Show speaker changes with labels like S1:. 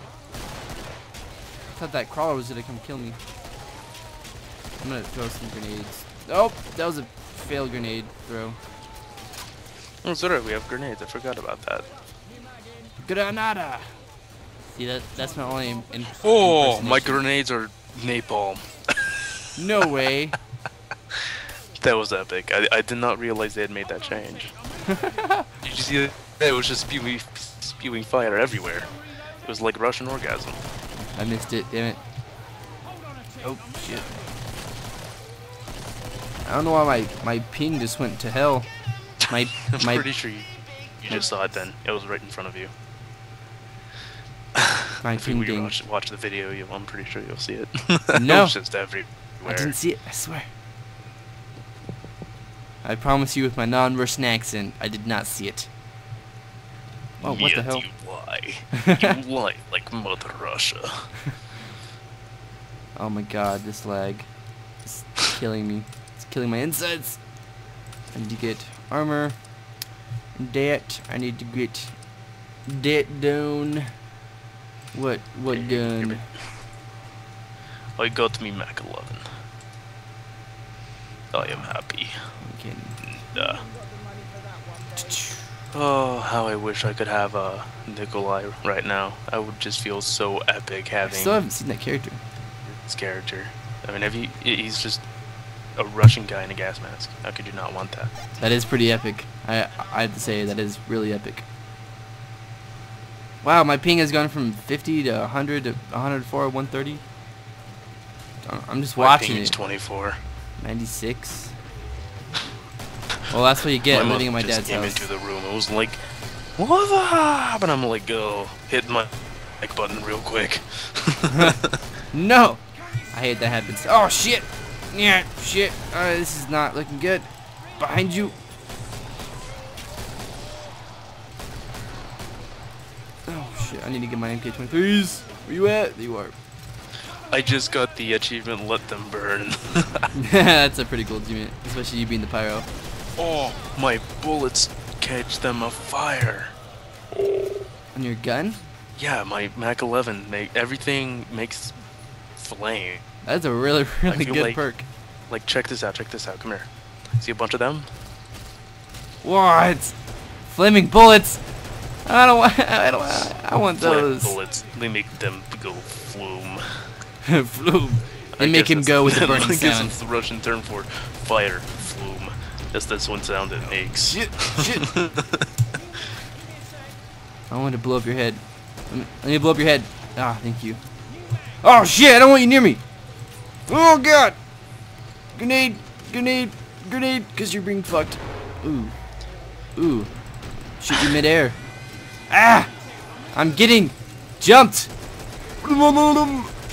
S1: I thought that crawler was gonna come kill me. I'm gonna throw some grenades. Oh, that was a failed grenade throw.
S2: Oh, sorry, we have grenades. I forgot about that.
S1: Granada. See that? That's my only. In
S2: Oh, my grenades are napalm.
S1: No way.
S2: That was epic. I, I did not realize they had made that change. did you see that? It was just spewing, spewing fire everywhere. It was like Russian orgasm.
S1: I missed it. Damn it. Oh shit. I don't know why my my ping just went to hell. My
S2: I'm
S1: my
S2: pretty sure you, you just saw it then. It was right in front of you.
S1: my
S2: If
S1: ping ding.
S2: watch, watch the video, you, I'm pretty sure you'll see it.
S1: No.
S2: it's just everywhere.
S1: I didn't see it. I swear. I promise you, with my non-Russian accent, I did not see it. Oh, what the
S2: Yet
S1: hell?
S2: You lie. you lie like Mother Russia.
S1: Oh my god, this lag is killing me. Killing my insides. I need to get armor. That I need to get that down. What what
S2: here
S1: gun?
S2: I got me Mac 11. I am happy.
S1: Okay.
S2: Uh, oh, how I wish I could have a Nikolai right now. I would just feel so epic
S1: I
S2: having
S1: still haven't seen that character.
S2: his character. I mean, have you? he's just a Russian guy in a gas mask. How could you not want that?
S1: That is pretty epic. I I have to say that is really epic. Wow, my ping has gone from 50 to 100 to 104, 130. I- I'm just watching My
S2: ping is
S1: it.
S2: 24.
S1: 96. Well, that's what you get
S2: my
S1: living in my
S2: just
S1: dad's
S2: came
S1: house.
S2: into the room. It was like, what's up? And I'm like, go hit my like button real quick.
S1: No! I hate that happens. Oh, shit! Yeah, shit. Uh, this is not looking good. Behind you. Oh, shit. I need to get my MK23s. Where you at? There you are.
S2: I just got the achievement. Let them burn.
S1: Yeah, that's a pretty cool achievement, especially you being the pyro.
S2: oh, my bullets catch them afire.
S1: On your gun?
S2: Yeah, my Mac 11 make everything makes flame.
S1: That's a really, really good
S2: like-
S1: perk.
S2: Like, check this out. Check this out. Come here. See a bunch of them?
S1: What? Flaming bullets? I don't want. I don't. Want, I want
S2: Flame
S1: those.
S2: bullets. They make them go flume.
S1: Flume.
S2: I
S1: They make him go with the
S2: I
S1: burning
S2: guess
S1: sound.
S2: it's the Russian term for fire. Flume. That's that's one sound it makes.
S1: Shit, shit. I want to blow up your head. Let me, let me blow up your head. Ah, thank you. Oh shit! I don't want you near me. Oh god! Grenade! Grenade! Grenade! Cause you're being fucked. Ooh. Ooh. Shoot you midair. Ah! I'm getting jumped.